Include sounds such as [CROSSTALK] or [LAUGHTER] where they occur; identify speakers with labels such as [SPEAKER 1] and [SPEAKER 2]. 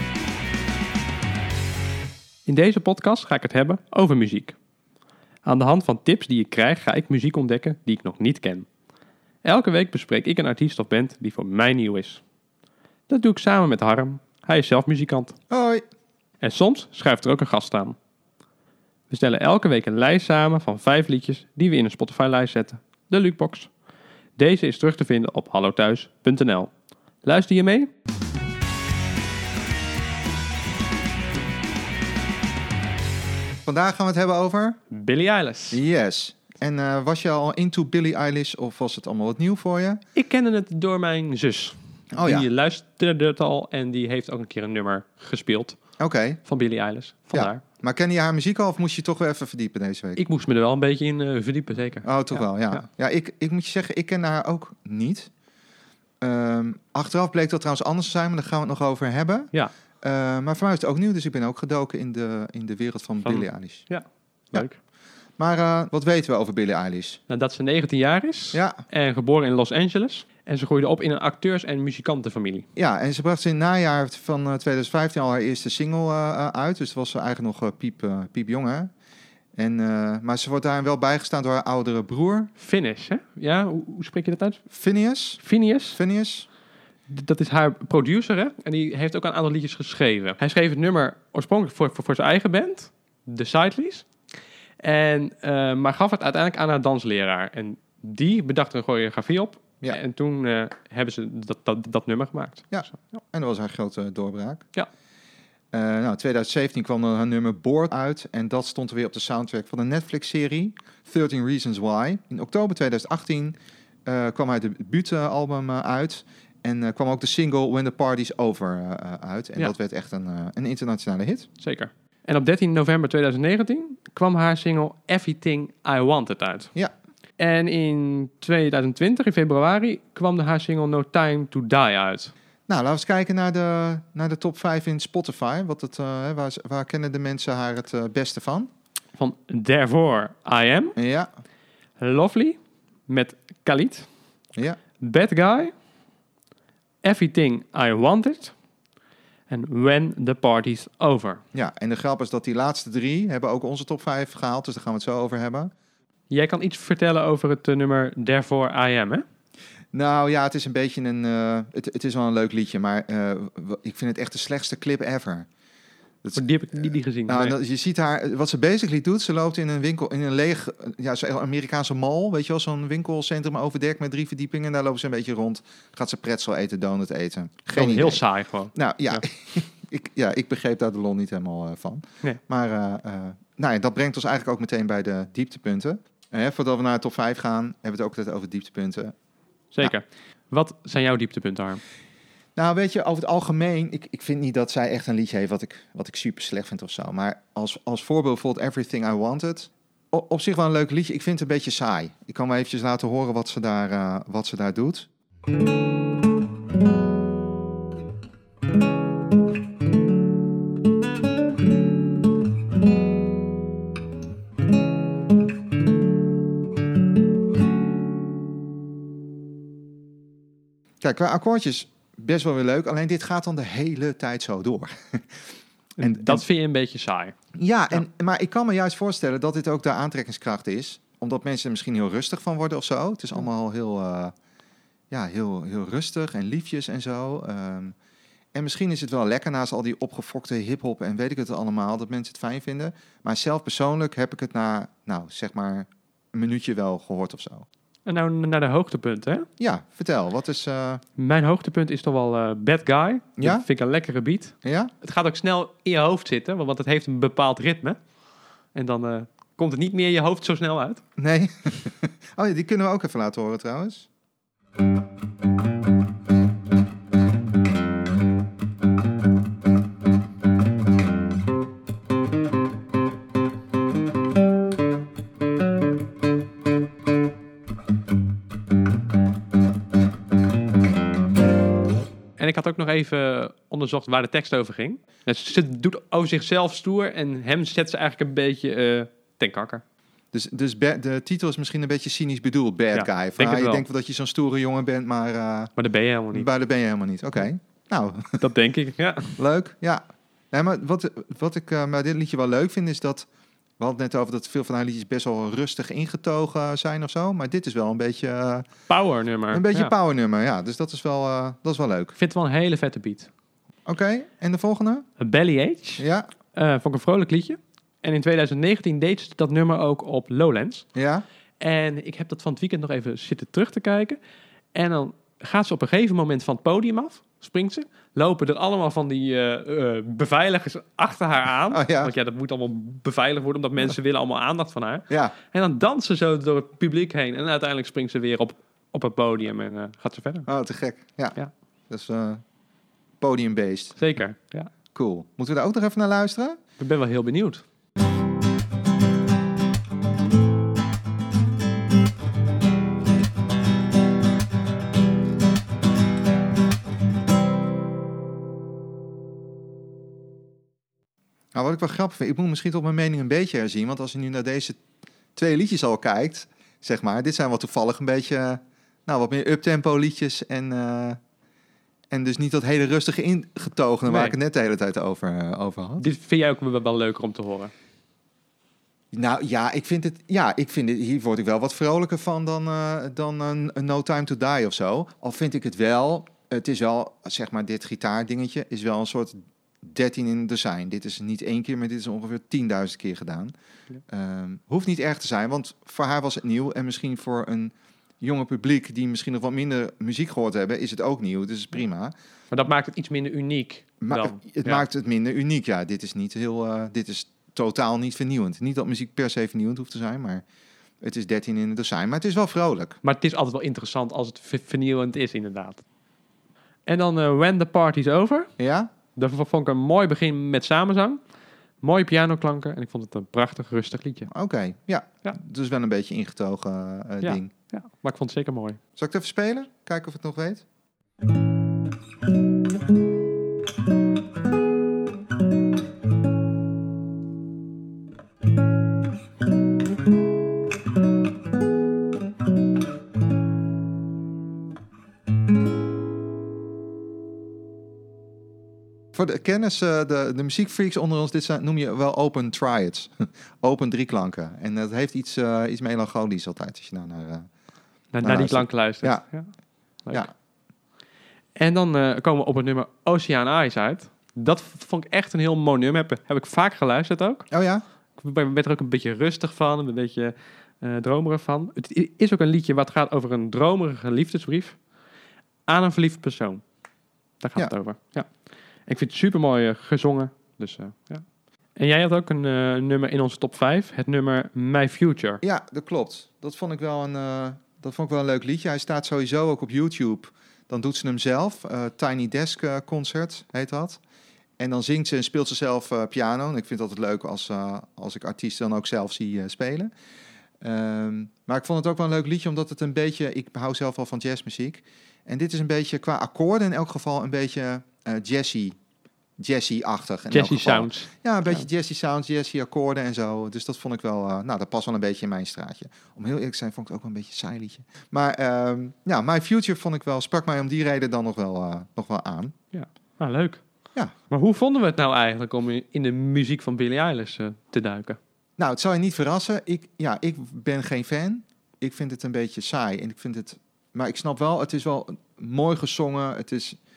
[SPEAKER 1] In deze podcast ga ik het hebben over muziek. Aan de hand van tips die ik krijg, ga ik muziek ontdekken die ik nog niet ken. Elke week bespreek ik een artiest of band die voor mij nieuw is. Dat doe ik samen met Harm. Hij is zelf muzikant.
[SPEAKER 2] Hoi.
[SPEAKER 1] En soms schuift er ook een gast aan. We stellen elke week een lijst samen van vijf liedjes die we in een Spotify-lijst zetten. De Lukebox. Deze is terug te vinden op hallothuis.nl. Luister je mee?
[SPEAKER 2] Vandaag gaan we het hebben over...
[SPEAKER 1] Billie Eilish.
[SPEAKER 2] Yes. En eh, was je al into Billie Eilish of was het allemaal wat nieuw voor je?
[SPEAKER 1] Ik kende het door mijn zus.
[SPEAKER 2] Oh ja,
[SPEAKER 1] Die luisterde het al en die heeft ook een keer een nummer gespeeld
[SPEAKER 2] oké.
[SPEAKER 1] van Billie Eilish. Vandaar.
[SPEAKER 2] Maar kende je haar muziek al of moest je toch weer even verdiepen deze week?
[SPEAKER 1] Ik moest me er wel een beetje in eh, verdiepen, zeker.
[SPEAKER 2] Oh, toch
[SPEAKER 1] Ja,
[SPEAKER 2] wel, ja.
[SPEAKER 1] ja.
[SPEAKER 2] Ja, ik, ik moet je zeggen, ik kende haar ook niet. Ehm, achteraf bleek dat trouwens anders te zijn, maar daar gaan we het nog over hebben.
[SPEAKER 1] Ja.
[SPEAKER 2] Eh, maar voor mij is het ook nieuw, dus ik ben ook gedoken in de, in de wereld van,
[SPEAKER 1] Van-
[SPEAKER 2] Billie Eilish. Ja.
[SPEAKER 1] Leuk.
[SPEAKER 2] Maar eh, wat weten we over Billie Eilish?
[SPEAKER 1] Nou, dat ze 19 jaar is
[SPEAKER 2] Ja,
[SPEAKER 1] en geboren in Los Angeles. En ze groeide op in een acteurs- en muzikantenfamilie.
[SPEAKER 2] Ja, en ze bracht in het najaar van eh, 2015 al haar eerste single eh, eh, uit. Dus toen was ze eigenlijk nog eh, piep, eh, piepjong, hè? En, eh, maar ze wordt daarin wel bijgestaan door haar oudere broer,
[SPEAKER 1] Finish, hè? Ja, hoe, hoe spreek je dat uit?
[SPEAKER 2] Phineas.
[SPEAKER 1] Phineas,
[SPEAKER 2] Phineas?
[SPEAKER 1] D- dat is haar producer, hè? En die heeft ook een aantal liedjes geschreven. Hij schreef het nummer oorspronkelijk voor, voor, voor zijn eigen band, The Sideleys. En, eh, maar gaf het uiteindelijk aan haar dansleraar. En die bedacht er een choreografie op.
[SPEAKER 2] Ja.
[SPEAKER 1] En toen eh, hebben ze dat, dat, dat nummer gemaakt.
[SPEAKER 2] Ja. En dat was haar grote doorbraak.
[SPEAKER 1] Ja.
[SPEAKER 2] Eh, nou, in 2017 kwam dan haar nummer Bored uit. En dat stond er weer op de soundtrack van de Netflix-serie 13 Reasons Why. In oktober 2018 eh, kwam haar debuutalbum eh, uit. En eh, kwam ook de single When the Party's Over eh, eh, uit. En
[SPEAKER 1] Ja.
[SPEAKER 2] dat werd echt een, eh, een internationale hit.
[SPEAKER 1] Zeker. En op 13 november 2019 kwam haar single Everything I Wanted uit.
[SPEAKER 2] Ja.
[SPEAKER 1] En in 2020, in februari, kwam de haar single No Time to Die uit.
[SPEAKER 2] Nou, laten we eens kijken naar de, naar de top 5 in Spotify. Wat het, eh, hè, waar, ze- waar kennen de mensen haar het eh, beste van?
[SPEAKER 1] Van Therefore I Am,
[SPEAKER 2] Ja,
[SPEAKER 1] Lovely, met Khalid,
[SPEAKER 2] ja.
[SPEAKER 1] Bad Guy, Everything I Wanted en When the Party's Over.
[SPEAKER 2] ja, en de grap is dat die laatste drie hebben ook onze top 5 gehaald. Dus daar gaan we het zo over hebben.
[SPEAKER 1] Jij kan iets vertellen over het eh, nummer Therefore I Am, hè?
[SPEAKER 2] Nou ja, het is een beetje een... eh, het, het is wel een leuk liedje, maar eh, w- ik vind het echt de slechtste clip ever.
[SPEAKER 1] Die heb ik niet die gezien.
[SPEAKER 2] Nou,
[SPEAKER 1] nee.
[SPEAKER 2] en dat- je ziet haar, wat ze basically doet, ze loopt in een winkel, in een leeg, ja, zo'n Amerikaanse mall, weet je wel, zo'n winkelcentrum overdekt met drie verdiepingen. En daar loopt ze een beetje rond, gaat ze pretzel eten, donut eten. Geen
[SPEAKER 1] Gewoon
[SPEAKER 2] idee.
[SPEAKER 1] heel saai gewoon.
[SPEAKER 2] Nou ja,
[SPEAKER 1] Ja.
[SPEAKER 2] [LAUGHS] ik, ja, ik begreep daar de lol niet helemaal eh, van.
[SPEAKER 1] Nee.
[SPEAKER 2] Maar eh, eh, nou ja, dat brengt ons eigenlijk ook meteen bij de dieptepunten. Hè, voordat we naar de top 5 gaan, hebben we het ook altijd over dieptepunten.
[SPEAKER 1] Zeker. Wat zijn jouw dieptepunten, Harm?
[SPEAKER 2] Nou, weet je, over het algemeen, ik, ik vind niet dat zij echt een liedje heeft wat ik, wat ik super slecht vind of zo. Maar als, als voorbeeld bijvoorbeeld Everything I Wanted. O- op zich wel een leuk liedje. Ik vind het een beetje saai. Ik kan wel eventjes laten horen wat ze daar, eh, wat ze daar doet. Kijk, qua akkoordjes best wel weer leuk. Alleen dit gaat dan de hele tijd zo door. En-
[SPEAKER 1] dat
[SPEAKER 2] en-
[SPEAKER 1] vind je een beetje saai.
[SPEAKER 2] Ja, en, maar ik kan me juist voorstellen dat dit ook de aantrekkingskracht is. Omdat mensen er misschien heel rustig van worden of zo. Het is allemaal heel, eh, ja, heel, heel rustig en liefjes en zo. Ehm, en misschien is het wel lekker naast al die opgefokte hip-hop en weet ik het allemaal, dat mensen het fijn vinden. Maar zelf persoonlijk heb ik het na, nou zeg maar, een minuutje wel gehoord of zo.
[SPEAKER 1] En nou naar de hoogtepunten, hè?
[SPEAKER 2] Ja, vertel, wat is. eh,
[SPEAKER 1] Mijn hoogtepunt is toch wel eh, Bad Guy.
[SPEAKER 2] Ja?
[SPEAKER 1] Dat vind ik een lekkere beat.
[SPEAKER 2] ja?
[SPEAKER 1] Het gaat ook snel in je hoofd zitten, want want het heeft een bepaald ritme. En dan eh, komt het niet meer je hoofd zo snel uit.
[SPEAKER 2] Nee? [LAUGHS] oh ja, die kunnen we ook even laten horen trouwens.
[SPEAKER 1] En ik had ook nog even onderzocht waar de tekst over ging. Dus ze doet over zichzelf stoer en hem zet ze eigenlijk een beetje eh ten kakker.
[SPEAKER 2] Dus, dus ba- de titel is misschien een beetje cynisch bedoeld, Bad
[SPEAKER 1] Ja,
[SPEAKER 2] Guy.
[SPEAKER 1] denk
[SPEAKER 2] Van, ah,
[SPEAKER 1] het
[SPEAKER 2] je
[SPEAKER 1] wel.
[SPEAKER 2] denkt wel dat je zo'n stoere jongen bent, maar eh
[SPEAKER 1] Maar dat ben je helemaal niet.
[SPEAKER 2] maar dat ben je helemaal niet. Oké, nou, [LAUGHS]
[SPEAKER 1] Dat denk ik, ja.
[SPEAKER 2] Leuk, ja. Nee, maar wat, wat ik eh bij dit liedje wel leuk vind is dat... We hadden het net over dat veel van haar liedjes best wel rustig ingetogen zijn of zo. Maar dit is wel een beetje eh,
[SPEAKER 1] Power nummer.
[SPEAKER 2] een beetje
[SPEAKER 1] ja.
[SPEAKER 2] power nummer. Ja, dus dat is wel, eh, dat is wel leuk.
[SPEAKER 1] Ik vind het wel een hele vette beat.
[SPEAKER 2] Oké, en de volgende?
[SPEAKER 1] Belly Age.
[SPEAKER 2] Ja,
[SPEAKER 1] Eh, vond ik een vrolijk liedje. En in 2019 deed ze dat nummer ook op Lowlands.
[SPEAKER 2] ja.
[SPEAKER 1] En ik heb dat van het weekend nog even zitten terug te kijken. En dan gaat ze op een gegeven moment van het podium af, springt ze. Lopen er allemaal van die eh, eh, beveiligers achter haar aan.
[SPEAKER 2] Oh, ja.
[SPEAKER 1] Want ja, dat moet allemaal beveiligd worden, omdat mensen willen allemaal aandacht van haar.
[SPEAKER 2] Ja,
[SPEAKER 1] En dan danst ze zo door het publiek heen. En uiteindelijk springt ze weer op, op het podium en eh, gaat ze verder.
[SPEAKER 2] oh, te gek. Ja,
[SPEAKER 1] Ja.
[SPEAKER 2] dat is eh podium-based.
[SPEAKER 1] Zeker, ja.
[SPEAKER 2] Cool. Moeten we daar ook nog even naar luisteren?
[SPEAKER 1] Ik ben wel heel benieuwd.
[SPEAKER 2] Nou, wat ik wel grappig vind, ik moet misschien toch mijn mening een beetje herzien. Want als je nu naar deze twee liedjes al kijkt, zeg maar, dit zijn wel toevallig een beetje, eh, nou, wat meer uptempo liedjes. En, eh, en dus niet dat hele rustige ingetogene waar
[SPEAKER 1] Nee.
[SPEAKER 2] ik het net de hele tijd over, eh, over had.
[SPEAKER 1] Dit vind jij ook wel, wel leuker om te horen.
[SPEAKER 2] Nou ja, ik vind het, ja, ik vind het, hier word ik wel wat vrolijker van dan, eh, dan een, een No Time To Die of zo. Al vind ik het wel, het is wel, zeg maar, dit gitaardingetje is wel een soort 13 in design. Dit is niet één keer, maar dit is ongeveer 10.000 keer gedaan.
[SPEAKER 1] Ja.
[SPEAKER 2] Ehm, hoeft niet erg te zijn, want voor haar was het nieuw. En misschien voor een jonger publiek die misschien nog wat minder muziek gehoord hebben, is het ook nieuw. Dus is prima.
[SPEAKER 1] Maar dat maakt het iets minder uniek
[SPEAKER 2] Maar
[SPEAKER 1] dan.
[SPEAKER 2] het
[SPEAKER 1] ja.
[SPEAKER 2] maakt het minder uniek. Ja, dit is niet heel. eh, dit is totaal niet vernieuwend. Niet dat muziek per se vernieuwend hoeft te zijn, maar het is 13 in het design. Maar het is wel vrolijk.
[SPEAKER 1] Maar het is altijd wel interessant als het ver- vernieuwend is, inderdaad. En dan eh, When the Party's Over.
[SPEAKER 2] Ja?
[SPEAKER 1] Daar v- vond ik een mooi begin met samenzang. Mooie pianoklanken. En ik vond het een prachtig, rustig liedje.
[SPEAKER 2] Oké. Ja.
[SPEAKER 1] Ja.
[SPEAKER 2] Dus wel een beetje ingetogen eh,
[SPEAKER 1] Ja.
[SPEAKER 2] ding.
[SPEAKER 1] Ja, maar ik vond het zeker mooi.
[SPEAKER 2] Zal ik het even spelen? Kijken of het nog weet. Voor de kennis, eh, de, de muziekfreaks onder ons, dit zijn, noem je wel open triads. [LAUGHS] open drieklanken. En dat heeft iets, eh, iets melancholisch altijd, als je nou naar... eh,
[SPEAKER 1] Na, naar
[SPEAKER 2] luister.
[SPEAKER 1] die klanken luisteren.
[SPEAKER 2] Ja.
[SPEAKER 1] Leuk.
[SPEAKER 2] Ja.
[SPEAKER 1] En dan eh, komen we op het nummer Ocean Eyes uit. Dat v- vond ik echt een heel mooi nummer. Heb, heb ik vaak geluisterd ook.
[SPEAKER 2] Oh ja?
[SPEAKER 1] Ik ben ben er ook een beetje rustig van. Een beetje eh dromerig van. Het i- is ook een liedje wat gaat over een dromerige liefdesbrief. Aan een verliefd persoon. Daar gaat
[SPEAKER 2] Ja.
[SPEAKER 1] het over. Ja. Ik vind het super mooi gezongen. Dus, eh, ja. En jij had ook een eh, nummer in onze top 5. Het nummer My Future.
[SPEAKER 2] Ja, dat klopt. Dat vond ik wel een, eh, dat vond ik wel een leuk liedje. Hij staat sowieso ook op YouTube. Dan doet ze hem zelf. eh, Tiny Desk eh, Concert heet dat. En dan zingt ze en speelt ze zelf eh, piano. En ik vind het altijd leuk als, eh, als ik artiesten dan ook zelf zie eh, spelen. Ehm, maar ik vond het ook wel een leuk liedje, omdat het een beetje... Ik hou zelf al van jazzmuziek. En dit is een beetje, qua akkoorden in elk geval, een beetje eh jazzy. Jazzy-achtig. in elk
[SPEAKER 1] Jesse
[SPEAKER 2] geval.
[SPEAKER 1] Sounds.
[SPEAKER 2] Ja, een beetje jazzy sounds, jazzy akkoorden en zo. Dus dat vond ik wel, eh, nou, dat past wel een beetje in mijn straatje. Om heel eerlijk te zijn, vond ik het ook wel een beetje een saai liedje. Maar ehm, ja, My Future vond ik wel, sprak mij om die reden dan nog wel, eh, nog wel aan.
[SPEAKER 1] Nou, leuk.
[SPEAKER 2] Ja.
[SPEAKER 1] Maar hoe vonden we het nou eigenlijk om in in de muziek van Billie Eilish eh, te duiken?
[SPEAKER 2] Nou, het zal je niet verrassen. Ik, ja, ik ben geen fan. Ik vind het een beetje saai. En ik vind het, maar ik snap wel, het is wel mooi gezongen. Het is